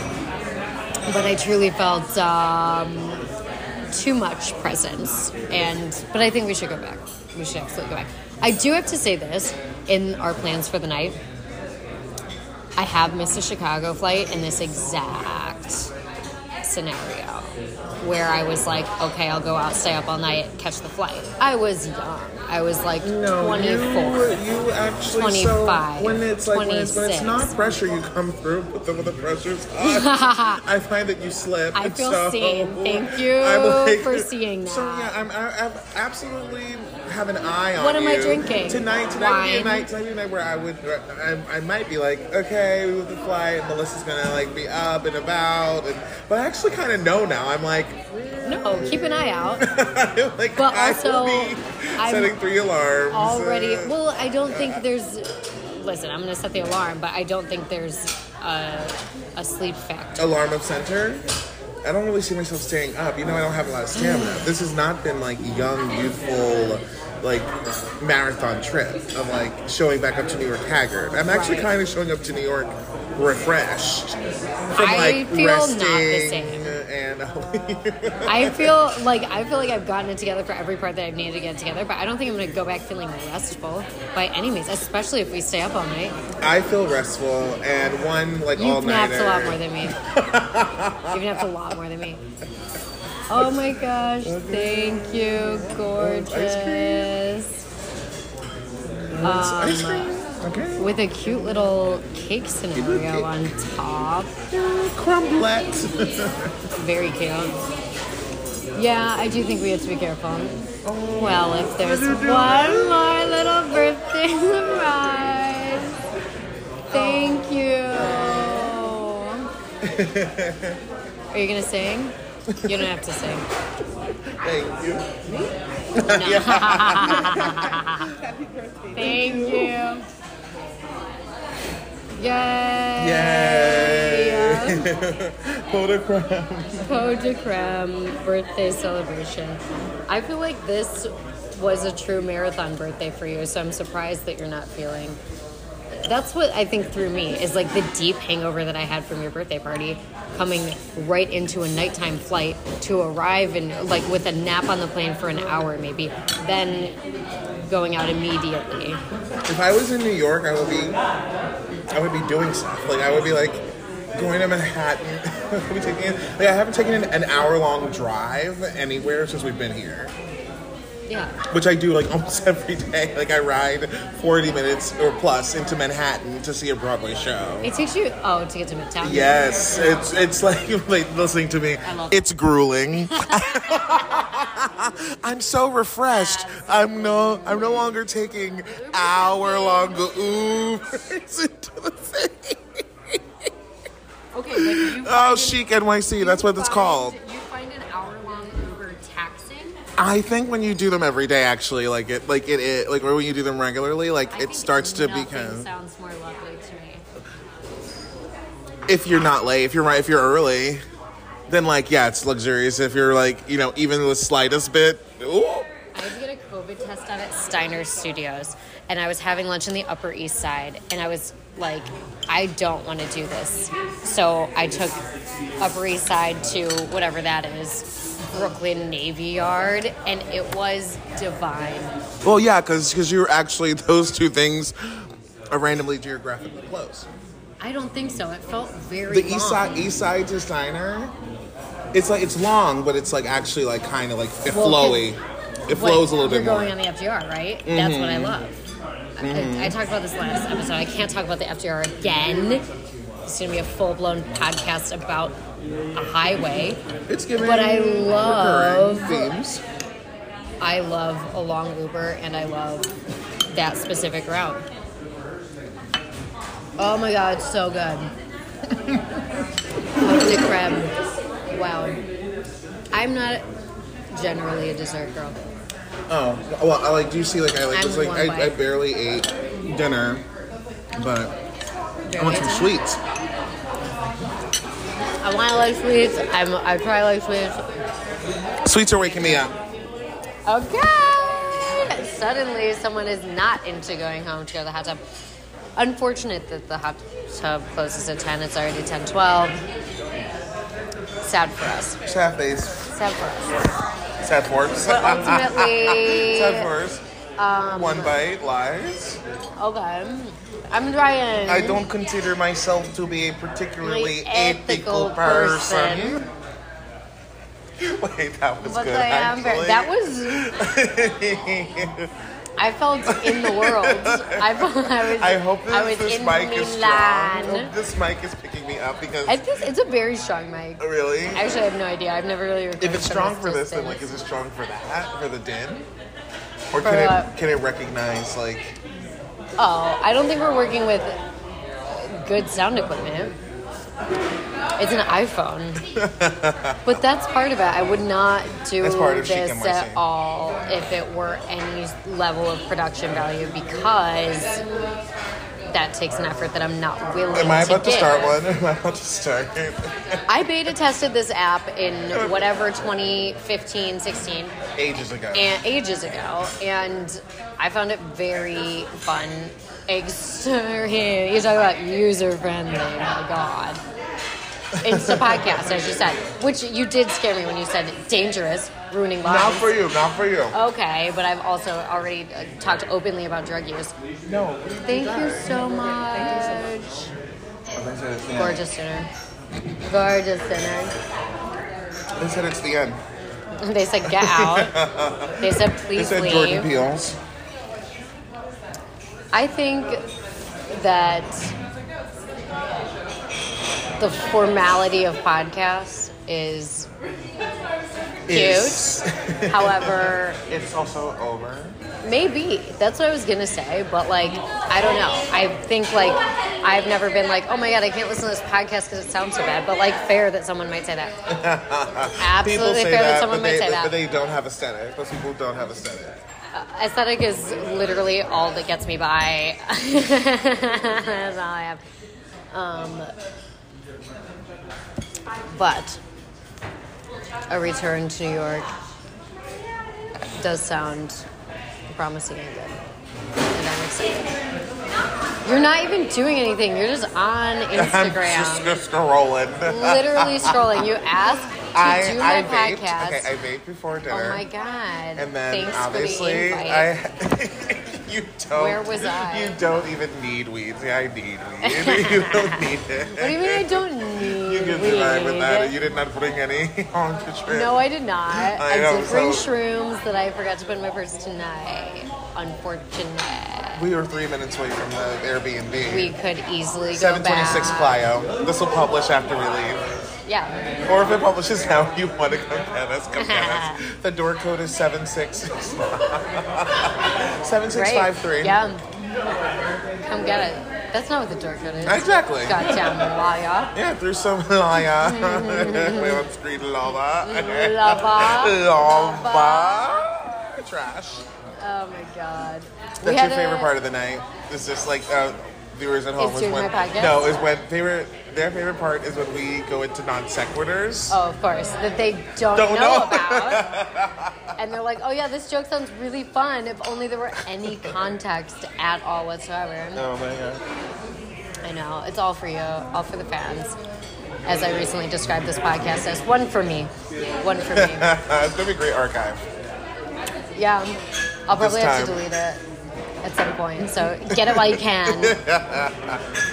But I truly felt um, too much presence, and but I think we should go back. We should absolutely go back. I do have to say this in our plans for the night. I have missed a Chicago flight in this exact scenario where I was like, okay, I'll go out, stay up all night, catch the flight. I was young. I was like No, 24. You, you actually 25, So when it's like when it's, when it's 26. not pressure, you come through with the, when the pressure's on. I find that you slip. I feel so, seen. Thank you for seeing So that. yeah, I'm, I, I absolutely have an eye on What am I you. drinking? tonight? Tonight would be a Wine? night. Tonight would be a night where I would I, I might be like, okay, we have to fly. Melissa's gonna like be up and about, and, but I actually kind of know now. I'm like, No, keep an eye out. like But I also, will be I'm setting three alarms Already, uh, well, I don't think there's. Listen, I'm going to set the alarm, but I don't think there's a, a sleep factor. alarm of center. I don't really see myself staying up. You know, I don't have a lot of Mm. stamina. This has not been like young, youthful, like marathon trip of like showing back up to New York haggard. I'm actually Right. kind of showing up to New York refreshed from I like feel not the resting same. and I feel like I feel like I've gotten it together for every part that I've needed to get together, but I don't think I'm going to go back feeling restful by any means, especially if we stay up all night. I feel restful and one like all You've napped nighter. a lot more than me. You've napped a lot more than me. Oh my gosh! Thank Oh, you, gorgeous. ice cream. Okay. With a cute little cake scenario cake. on top. Crumblette. Very cute. Yeah, I do think we have to be careful. Well, if there's one What are you doing? more little birthday surprise. Thank you. Are you gonna sing? You don't have to sing. Thank you. Happy birthday. Thank you. Yay! Yay! Hold a crumb. Code de Creme birthday celebration. I feel like this was a true marathon birthday for you, so I'm surprised that you're not feeling. That's what I think through me is like the deep hangover that I had from your birthday party, coming right into a nighttime flight to arrive and like with a nap on the plane for an hour maybe, then going out immediately. If I was in New York, I would be, I would be doing stuff. Like I would be like going to Manhattan. I would be taking, like I haven't taken an, an hour long drive anywhere since we've been here, Yeah, which I do like almost every day. Like I ride forty minutes or plus into Manhattan to see a Broadway show. it takes you oh to get to Midtown. Yes, it's it's like, like listening to me. love It's grueling. I'm so refreshed. I'm no I'm no longer taking hour long Ubers into the city. Okay. But you Oh, chic NYC. That's what it's find- called. You find an hour long Uber taxing. I think when you do them every day, actually, like it, like it, it like or when you do them regularly, like I it think starts to nothing become. Sounds more lovely to me. if you're not late, if you're right, if you're early, then like yeah, it's luxurious. If you're like you know even the slightest bit, ooh. I had to get a COVID test done at Steiner Studios, and I was having lunch in the Upper East Side, and I was like, I don't want to do this. So I took Upper East Side to whatever that is, Brooklyn Navy Yard, and it was divine. Well, yeah, because you're actually those two things are randomly geographically close. I don't think so. It felt very The east long. side, east side to Steiner, it's like it's long, but it's like actually like kind of like it Well, 'cause- flowy. It What, flows a little you're bit more. Mm-hmm. going on the FDR, right? That's what I love. I, I talked about this last episode. I can't talk about the FDR again. It's going to be a full blown podcast about a highway. it's giving, But I recurring love- themes. I love a long Uber and I love that specific route. Oh my god, it's so good. Poached crab. Wow. I'm not generally a dessert girl. Oh well, I like. Do you see? Like I like. I'm Was like one I, bite. I barely ate dinner, but I want some sweets. I want to like sweets. I'm, I try to like sweets. Sweets are waking me up. Okay. Suddenly, someone is not into going home to go to the hot tub. Unfortunate that the hot tub closes at 10. It's already 10 12. Sad for us. Sad face. Sad for us. Sad forks. But ultimately- um, sad forks. One bite lies. Okay. I'm trying. I don't consider myself to be a particularly Really ethical, ethical person. Wait, that was But good. I am very- actually. that was- I felt in the world. I, felt I was, I hope this, I was this in mic Milan. is strong. I hope this mic is picking me up because I think it's a very strong mic. really, Actually, I have no idea. I've never really. if it's strong for this, then like, is it strong for that for the din? Or can it what? can it recognize like? Oh, I don't think we're working with good sound equipment. It's an iPhone, but that's part of it. I would not do That's part of this Chicken at Marcy. all if it were any level of production value because that takes an effort that I'm not willing. Am I about to give. start one? Am I about to start? I beta tested this app in whatever 2015, 16, Ages ago. and ages ago, and I found it very fun. Ex- you talk about user friendly. My God, it's a podcast, as you said, which you did scare me when you said dangerous, ruining lives. not for you. Not for you. Oh. Okay, but I've also already uh, talked openly about drug use. No. Thank you so much. They said it's the end. Gorgeous dinner. Gorgeous dinner. They said it's the end. They said, get out. they said, They please said Jordan leave. Peele's. I think that the formality of podcasts is, Is- however, It's also over. maybe. That's what I was going to say, but like, I don't know. I think like, I've never been like, oh my God, I can't listen to this podcast because it sounds so bad, but like, fair that someone might say that. People Absolutely say fair that, that, someone but, might they, say but- that. but they don't have aesthetic. Those people don't have aesthetic. aesthetic is literally all that gets me by. That's all I have. Um, but a return to New York does sound promising and good. And I'm excited. You're not even doing anything. You're just on I'm just, Instagram, just scrolling. literally scrolling. You ask to I, do my I vaped. podcast. Okay, I vaped before dinner. oh my god! And Thanks then for the obviously, invite. I you don't. Where was I? You don't even need weeds. Yeah, I need weed. you don't need it. What do you mean I don't need You can weed? survive without it. You did not bring any on the trip. no, I did not. I, know, did bring so- shrooms that I forgot to put in my purse tonight. Unfortunate. We were three minutes away from the Airbnb. We could easily go back. 726 Clio. This will publish after we leave. Yeah. Or if it publishes now, you want to come get us, come get us. The door code is 7665. 7653. Great. Yeah. Come get it. That's not what the door code is. Exactly. Goddamn liar. Yeah, through some laya. we on street lava. Lover. Lava. Trash. Oh my god. That's your favorite part of the night. Is just like uh, viewers at home Is was doing when my podcast? no is when they were their favorite part is when we go into non sequiturs. Oh, of course, that they don't, Don't know, know. about. and they're like, oh, yeah, this joke sounds really fun if only there were any context at all whatsoever. Oh my god! I know, it's all for you, all for the fans. As I recently described this podcast as one for me, one for me. Uh, it's gonna be a great archive. Yeah, I'll probably have to time. delete it at some point. So get it while you can.